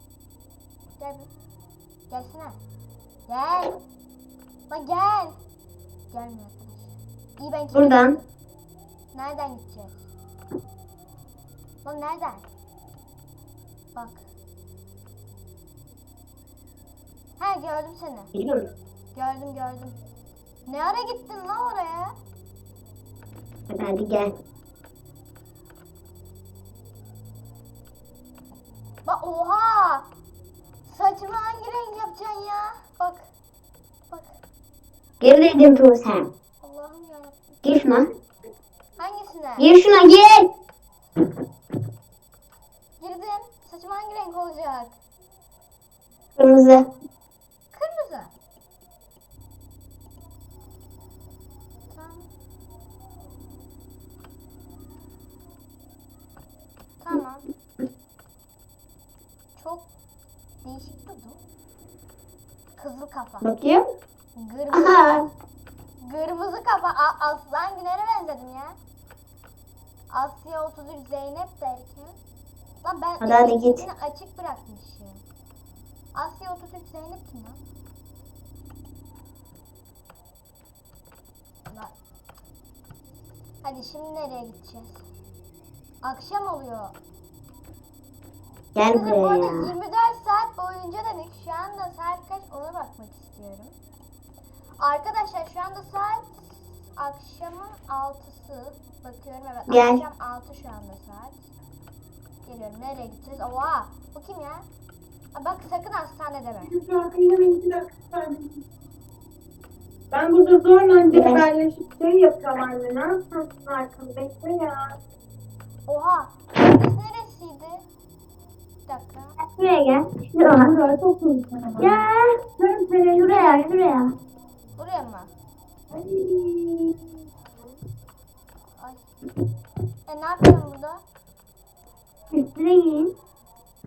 Gel. Gelsene. Gel. Lan gel. Gelmiyor arkadaşlar. İyi ben Buradan. Nereden gideceğiz? Lan nereden? Bak. Ha gördüm seni. Biliyor musun? Gördüm gördüm. Ne ara gittin lan oraya? Hadi, gel. Bak oha! Saçımı hangi renk yapacaksın ya? Bak. Bak. Gir dedim Tuğsem. Allah'ım yarabbim. Gir şuna. Hangisine? Gir şuna gir. Girdim. Saçım hangi renk olacak? Kırmızı. Değişik durdu. Kızıl kafa. Bakayım. Kırmızı. Aha. Kırmızı kafa. A- Aslan Güner'e benzedim ya. Asya 33 Zeynep derken. Lan ben Hadi hadi git. içini açık bırakmışım. Asya 33 Zeynep kim lan? Lan. Hadi şimdi nereye gideceğiz? Akşam oluyor. Gel Kızım bu arada buraya. 24 boyunca dedik. Şu anda saat kaç ona bakmak istiyorum. Arkadaşlar şu anda saat akşamın 6'sı. Bakıyorum evet Gel. akşam 6 şu anda saat. Geliyorum nereye gideceğiz? Oha bu kim ya? Aa, bak sakın hastane deme. Ben burada zorla cebelleşip şey yapıyorum anne. Ne yapıyorsun arkamı? Bekle ya. Oha burası neresiydi? Bir dakika. Şuraya gel. Şuraya. Böyle çok konuşuyorum. Gel. Şuraya şuraya. Buraya mı? Ay. Ay. E ne yapıyorum burada? Üstüne giyin.